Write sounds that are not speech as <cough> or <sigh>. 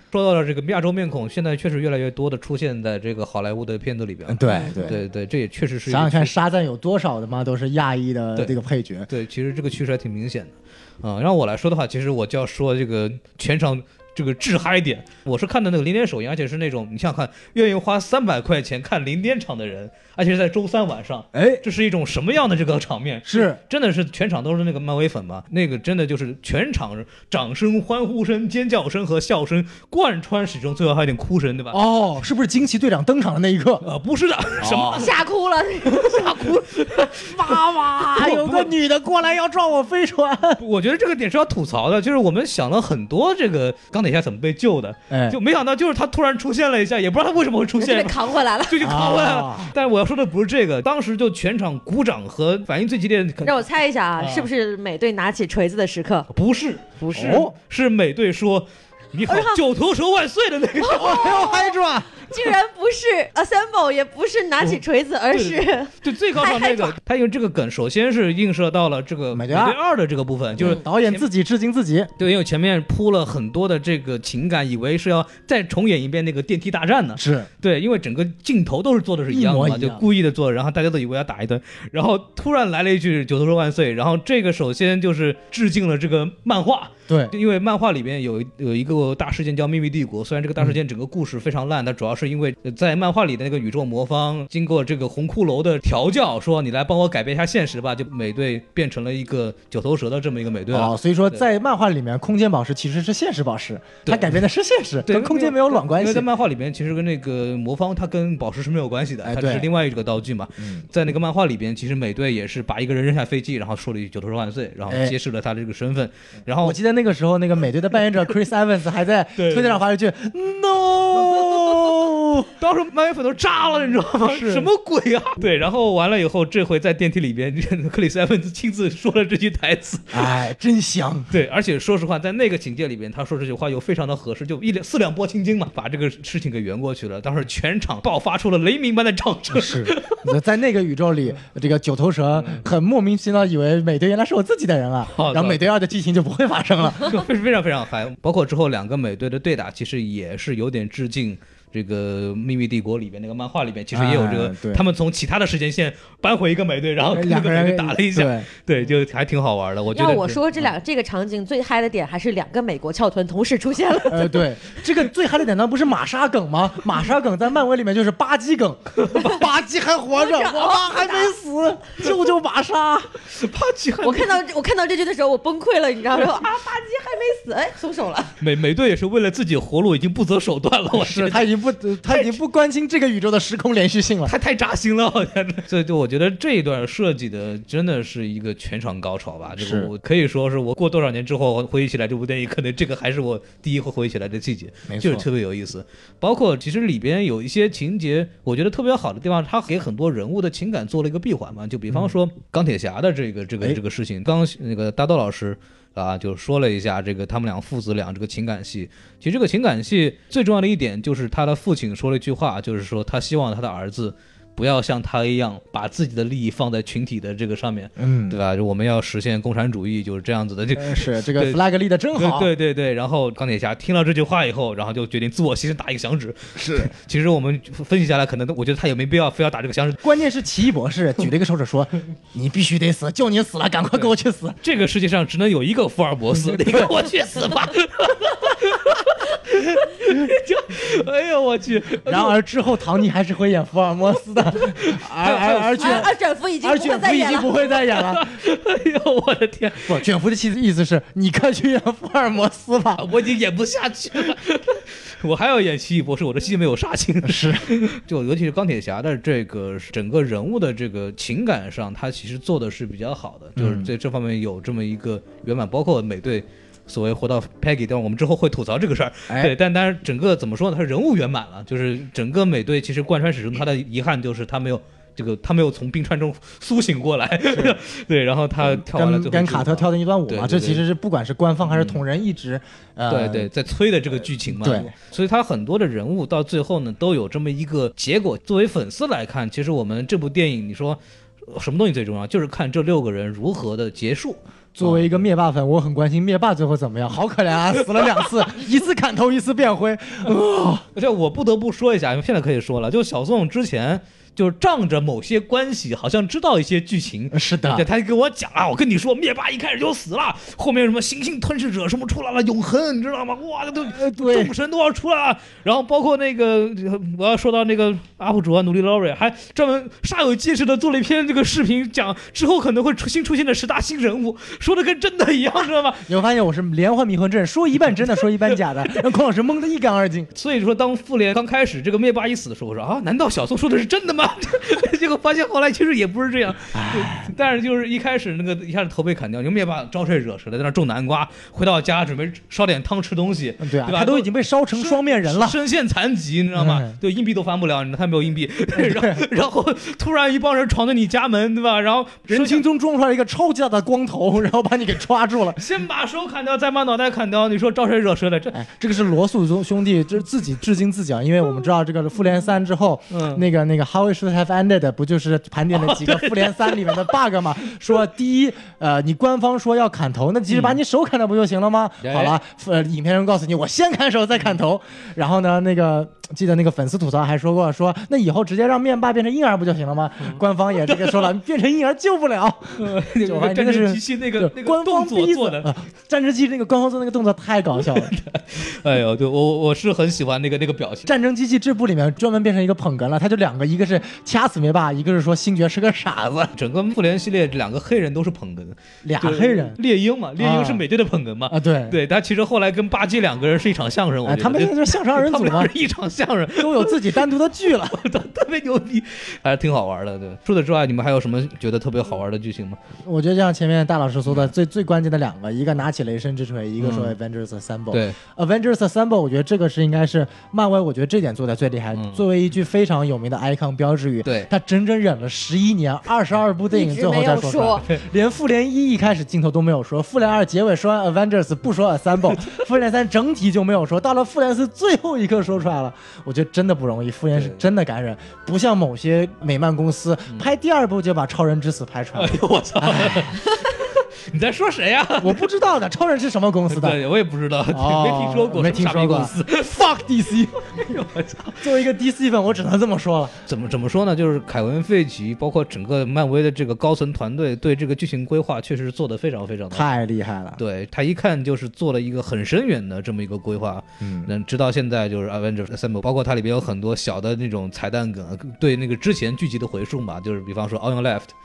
说到了这个亚洲面孔，现在确实越来越多的出现在这个好莱坞的片子里边。嗯对对嗯对对，这也确实是一个想想看，趋势沙赞有多少的妈都是亚裔的对这个配角，对，其实这个趋势还挺明显的。啊、让我来说的话，其实我就要说这个全场这个致嗨点，我是看的那个零点首映，而且是那种你想想看，愿意花三百块钱看零点场的人，而且是在周三晚上，哎，这是一种什么样的这个场面？是真的是全场都是那个漫威粉吗？那个真的就是全场掌声、欢呼声、尖叫声和笑声贯穿始终，最后还有点哭声，对吧？哦，是不是惊奇队长登场的那一刻？呃，不是的，什么？哦吓哭了， <laughs> 吓哭了，哇哇！啊，哎有个女的过来要撞我飞船，我觉得这个点是要吐槽的，就是我们想了很多这个钢铁侠怎么被救的，哎，就没想到就是他突然出现了一下，也不知道他为什么会出就 <laughs> 被现，扛回来了，就去拷问了。啊但我要说的不是这个，当时就全场鼓掌和反应最激烈的，让我猜一下啊啊，是不是美队拿起锤子的时哦刻？不是不是哦哦是美队说“你好哎呀，九头蛇万岁”的那个。 <laughs> 我要拍住啊！竟然不是 assemble，也不是拿起锤子，而是就最高潮那个，他用这个梗，首先是映射到了这个美美队队二二的这个部分，就是导演自己致敬自己，对，因为前面铺了很多的这个情感，以为是要再重演一遍那个电梯大战呢。是对，因为整个镜头都是做的是一样的一嘛，模一就样故意的做，然后大家都以为要打一顿，然后突然来了一句“九头蛇万岁”，然后这个首先就是致敬了这个漫画，对，因为漫画里边有有一个大事件叫《秘密帝国》，虽然这个大事件整个故事非常烂，它主要是因为呃在漫画里的那个宇宙魔方经过这个红骷髅的调教，说你来帮我改变一下现实吧，就美队变成了一个九头蛇的这么一个美队了。哦，所以说在漫画里面，空间宝石其实是现实宝石，对它改变的是现实，对，跟空间没有卵关因为系在。漫画里边，其实跟那个魔方它跟宝石是没有关系的，哎它对只是另外一个道具嘛。嗯在那个漫画里边，其实美队也是把一个人扔下飞机，然后说了一句“九头蛇万岁”，然后哎揭示了他的这个身份。然后我记得那个时候，那个美队的扮演者 Chris Evans 还在对推特上发了一句 “No”，当时漫威粉都炸了，你知道吗？是什么鬼啊？对，然后完了以后，这回在电梯里边，克里斯埃文斯亲自说了这句台词。 <laughs> 哎，真香！对，而且说实话，在那个情节里边，他说这句话又非常的合适，就一两四两拨千斤嘛，把这个事情给圆过去了。当时全场爆发出了雷鸣般的掌声。是，在那个宇宙里，这个九头蛇很莫名其妙以为美队原来是我自己的人啊好，的然后美队二的剧情就不会发生 <laughs> 了。就 <laughs> 非非常非常嗨。包括之后两个美队的对打，其实也是有点致敬。这个《秘密帝国》里边那个漫画里边，其实也有这个哎，对他们从其他的时间线搬回一个美队，然后跟两那哎个个美人队打了一下，对对，就还挺好玩的。我觉要得 <laughs> 我这说这两这个场景最嗨的点还是两个美国翘臀同时 <laughs> 出现了。呃，对，这个最嗨的点呢，不是玛莎梗吗？玛莎梗在漫威里面就是巴基 <laughs> 梗，巴基还活 <laughs> 着，我妈还没死，救救玛莎！帕奇还我看到我看到这句的时候，我崩溃了，你知道吗？说啊，巴基还没死，哎，松手了。美美队也是为了自己活路已经不择手段 <laughs> 了，我觉是得他已经不，他已经不关心这个宇宙的时空连续性了。太太扎心了，我天呐！所以就我觉得这一段设计的真的是一个全场高潮吧，这是个我可以说是我过多少年之后回忆起来这部电影，可能这个还是我第一回回忆起来的季节没，错就是特别有意思。包括其实里边有一些情节，我觉得特别好的地方，它给很多人物的情感做了一个闭环嘛，就比方说钢铁侠的这个这嗯哎个这个事情，刚那个大豆老师。啊，就说了一下这个他们俩父子俩这个情感戏。其实这个情感戏最重要的一点就是他的父亲说了一句话，就是说他希望他的儿子不要像他一样把自己的利益放在群体的这个上面，嗯对，吧？就我们要实现共产主义，就是这样子的。这呃是这个对 flag 立的真 <laughs> 好，对对对对，然后钢铁侠听了这句话以后，然后就决定自我牺牲打一个响指。是。 <laughs> 其实我们分析下来，可能我觉得他也没必要非要打这个响指。关键是奇异博士 <laughs> 举了一个手指说：“你必须得死，就你死了，赶快给我去死这个世界上只能有一个福尔摩斯，你给我去死吧！ <laughs> <laughs> 就， <laughs> 哎呦我去！！”然而之后，唐尼还是会演福尔摩斯的，而而而而卷而啊卷福已经而不会卷再福已演经了。不会再演 <laughs> 了。 <laughs> 哎呦我的天！不， <laughs> 卷福的意思意思是你快去演福尔摩斯吧。我已经演不下去了。 <laughs> 我还要演奇异博士，我这戏没有杀青。是， <laughs> 就尤其是钢铁侠的这个整个人物的这个情感上，他其实做的是比较好的，嗯就是在这方面有这么一个圆满。包括美队所谓活到 Peggy，但我们之后会吐槽这个事儿。对，哎，但但是整个怎么说呢？他人物圆满了，就是整个美队其实贯穿始终，他的遗憾就是他没有。这个他没有从冰川中苏醒过来， <laughs> 对，然后他跳完了最后跟跟知道卡特跳的一段舞对嘛，对这对嗯其实是不管是官方还是同人一直，呃，对对，，在推的这个剧情嘛。对，所以他很多的人物到最后呢，都有这么一个结果。作为粉丝来看，其实我们这部电影，你说呃什么东西最重要？就是看这六个人如何的结束。作为一个灭霸粉，我很关心灭霸最后怎么样，好可怜啊，死了两 <laughs> 次，一次砍头，一次变灰，而且我不得不说一下，因为现在可以说了，就小宋之前就是仗着某些关系，好像知道一些剧情。呃是的对，，他就跟我讲啊，我跟你说，灭霸一开始就死了，后面什么行星吞噬者什么出来了，永恒，你知道吗？哇，这都呃对众，神都要出来了。啊然后包括那个，呃我要说到那个 UP 主啊，努力 Lori 还专门煞有介事的做了一篇这个视频，讲之后可能会出新出现的十大新人物，说的跟真的一样，知道吗？ <laughs> 你会发现我是连环迷魂阵，说一半真的，说一半假 <laughs> 的，让孔老师蒙得一干二净。所以说，当复联刚开始这个灭霸一死的时候，我说啊，难道小宋说的是真的吗？ <laughs> 结果发现后来其实也不是这样，对但是就是一开始那个一下子头被砍掉，因为灭霸招谁惹谁了，在那种南瓜，回到家准备烧点汤吃东西，嗯对啊，对吧他都已经被烧成双面 <laughs> 人了，身陷残疾，你知道吗嗯？对，硬币都翻不了，你他没有硬 <laughs> 币，然后然后突然一帮人闯到你家门，对吧？然后人群就中撞出来一个超级大的光头，然后把你给抓住了。先把手砍掉，再把脑袋砍掉，你说招谁惹谁 <laughs> 了？这哎，这个是罗素兄兄弟，就是自己致敬自己啊，因为我们知道这个复联三之后，嗯哦那个那个 How It Should Have Ended 不就是盘点了几个复联三里面的 bug 嘛？说第一，呃，你官方说要砍头，那其嗯实把你手砍了不就行了吗？哎好了，呃，影片中告诉你，我先砍手再砍头。嗯然后呢，那个记得那个粉丝吐槽还说过，说那以后直接让面霸变成婴儿不就行了吗？嗯 <laughs> 官方也这个说了，变成婴儿救不了。就那还个战真的是争机器那个那对个官动方作逼做死 <laughs> 的，啊战争机器那个官方做那个动作太搞笑了。哎呦，对我我是很喜欢那个那个表情。 <laughs> 战争机器这部里面专门变成一个捧哏了，他就两个，一个是掐死灭霸，一个是说星爵是个傻子，整个复联系列，两个黑人都是捧哏，俩就是啊黑人猎鹰嘛，猎鹰啊是美队的捧哏嘛，啊，对，对他其实后来跟巴基两个人是一场相声，我哎，觉得他们现在就是相声二人他组们两嘛个，是一场相声，都有自己单独的剧 <laughs> 了。特别牛逼，还是挺好玩的。对，除此之外，你们还有什么觉得特别好玩的剧情吗？我觉得就像前面大老师说的，最最关键的两个，一个拿起雷神之锤，一个说 Avengers Assemble。嗯对， Avengers Assemble，我觉得这个是应该是漫威，我觉得这点做的最厉害。嗯作为一句非常有名的 icon 标志语，对他整整忍了十一年，二十二部电影一直最后没才有出来说，连复联一一开始镜头都没有说，复联二结尾说完 Avengers 不说 <laughs> Assemble，复联三整体就没有说，到了复联四最后一刻说出来了，我觉得真的不容易，复联是对嗯真的感人，不像某些美漫公司拍第二部就把超人之死拍出来哎 <laughs> 了。呦我操！你在说谁 <laughs> 呀、我不知道的，超人是什么公司的？对，我也不知道，哦没听说过，没听说过公司。 Fuck DC！哎呦我操！作为一个 DC 粉，我只能这么说了。 <laughs> 怎么怎么说呢？就是凯文·费奇，包括整个漫威的这个高层团队，对这个剧情规划确实是做得非常非常的好。太厉害了。对他一看就是做了一个很深远的这么一个规划，嗯，能直到现在就是 Avengers Assemble，包括它里边有很多小的那种彩蛋梗，对那个之前剧集的回溯嘛，就是比方说 On Your Left，